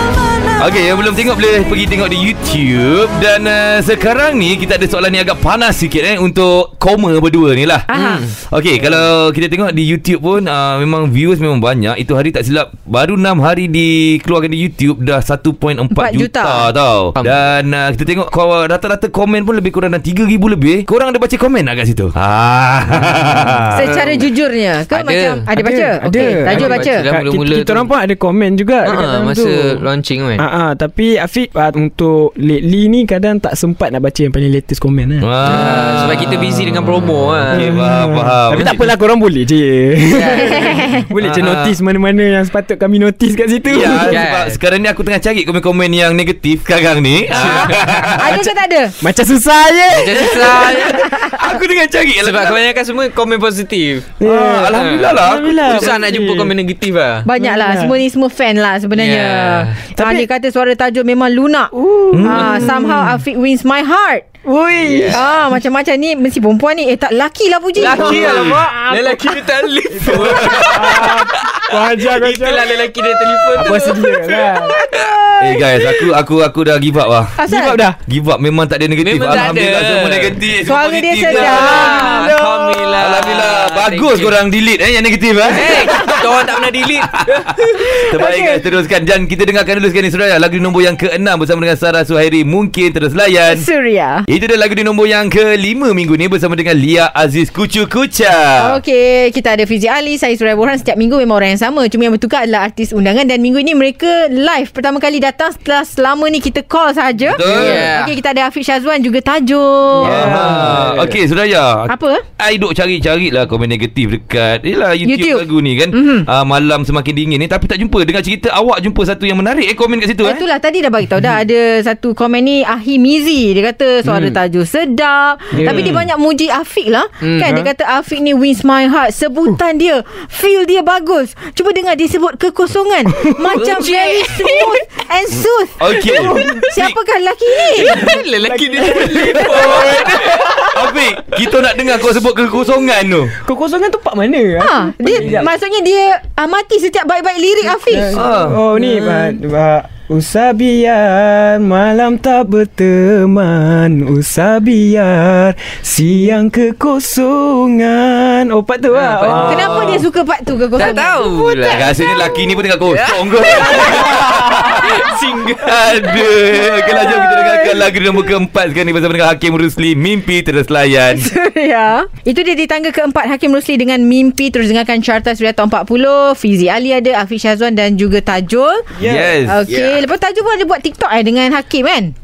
Okey, yang belum tengok boleh pergi tengok di YouTube dan uh, sekarang ni kita ada soalan ni agak panas sikit eh untuk koma berdua ni lah. Aha. Okey, kalau kita tengok di YouTube pun uh, memang viewers memang banyak. Itu hari tak silap baru 6 hari dikeluarkan di YouTube dah 1.4 juta, Empat juta. juta tau. Faham. Dan uh, kita tengok kau rata-rata komen pun lebih kurang dah 3000 lebih. Korang ada baca komen tak kat situ? Ah. Secara jujurnya ke Ada. macam ada, Ada, baca? ada. Okey, Tajul Ada baca. baca. Dah Kat- mula-mula kita, kita tu. orang pun ada komen juga dekat Ha, dalam masa tu. launching kan. Ah, ah, tapi Afiq ah, untuk lately ni kadang tak sempat nak baca yang paling latest komen eh. Ah, sebab kita busy dengan promo ah. Okay, faham, faham. Tapi tak apalah korang boleh je. boleh je Ah. notice mana-mana yang sepatut kami notice kat situ. Ya, kan. Yes. sebab sekarang ni aku tengah cari komen-komen yang negatif sekarang ni. Ah. Ada ke tak ada? Macam susah je. Macam susah Ah, aku tengah cari. lah. Sebab kebanyakan semua komen positif Ah, Alhamdulillah lah. Aku Ya, Alhamdulillah. Susah nak jumpa komen negatif lah Banyak lah Banyak. Semua ni semua fan lah sebenarnya Yeah. yeah. Tapi, ha, Dia kata suara Tajul memang lunak ha, Somehow Afiq wins my heart Ui. Ah Macam-macam ni Mesti perempuan ni Eh tak lelaki lah puji Ah, Lelaki alamak Lelaki dia telefon Wajar wajar. Itulah lelaki dia telefon Apa tu rasa dia lah. Eh guys, aku aku aku dah give up lah. Asal? Give up dah. Give up memang tak ada negatif. Memang tak Alhamdulillah ada. semua negatif. semua Suara dia positif sedap. lah. Alhamdulillah Alhamdulillah. Bagus Thank you. korang delete eh yang negatif eh. Hey Kita orang tak pernah delete Terbaik guys teruskan dan kita dengarkan dulu sekali Suraya lagu di nombor yang ke-6 bersama dengan Sarah Suhairi mungkin terus layan. Surya Itu dia lagu di nombor yang ke-5 minggu ni bersama dengan Lia Aziz Kucu Kucha. Okey, kita ada Fizi Ali, saya Surya Borhan setiap minggu memang orang yang sama. Cuma yang bertukar adalah artis undangan dan minggu ini mereka live pertama kali datang setelah selama ni kita call saja. Betul. Yeah. Okey, kita ada Afiq Syazwan juga Tajul. Ah, Okey Suraya. Apa? I duk cari-cari lah komen negatif dekat Yelah YouTube, YouTube. YouTube. lagu ni kan mm-hmm. uh, Malam semakin dingin ni Tapi tak jumpa Dengar cerita awak jumpa satu yang menarik eh Komen kat situ Itu eh Itulah tadi dah bagi tahu dah ada satu komen ni Ahi Mizi dia kata suara Tajul sedap yeah. tapi dia banyak muji Afiq lah mm, kan dia kata Afiq ni wins my heart sebutan dia feel dia bagus cuba dengar dia sebut kekosongan macam very smooth and sooth Okey. siapakah lelaki ni Lelaki dia telefon Afiq Kita nak dengar kau sebut kekosongan tu Kekosongan tu part mana? ya? ha dia maksudnya dia amati setiap baik-baik lirik Afiq Ah. Oh ni ba, ba, Usabiar malam tak berteman Usabiar siang kekosongan Oh part tu lah part oh. tu. Kenapa dia suka part tu Tak kekosongan? tahu lah Rasanya lelaki ni pun tengah kosong kot Single Aduh Okey lah jom kita dengarkan lagu nombor keempat sekarang ni Bersama dengan Hakim Rusli Mimpi Terus Layan ya. Itu dia di tangga keempat Hakim Rusli dengan mimpi terus dengarkan carta Suria Tahun 40. Fizi Ali ada, Afiq Syazwan dan juga Tajul. Yes Okey, yeah. lepas Tajul pun ada buat TikTok eh dengan Hakim kan?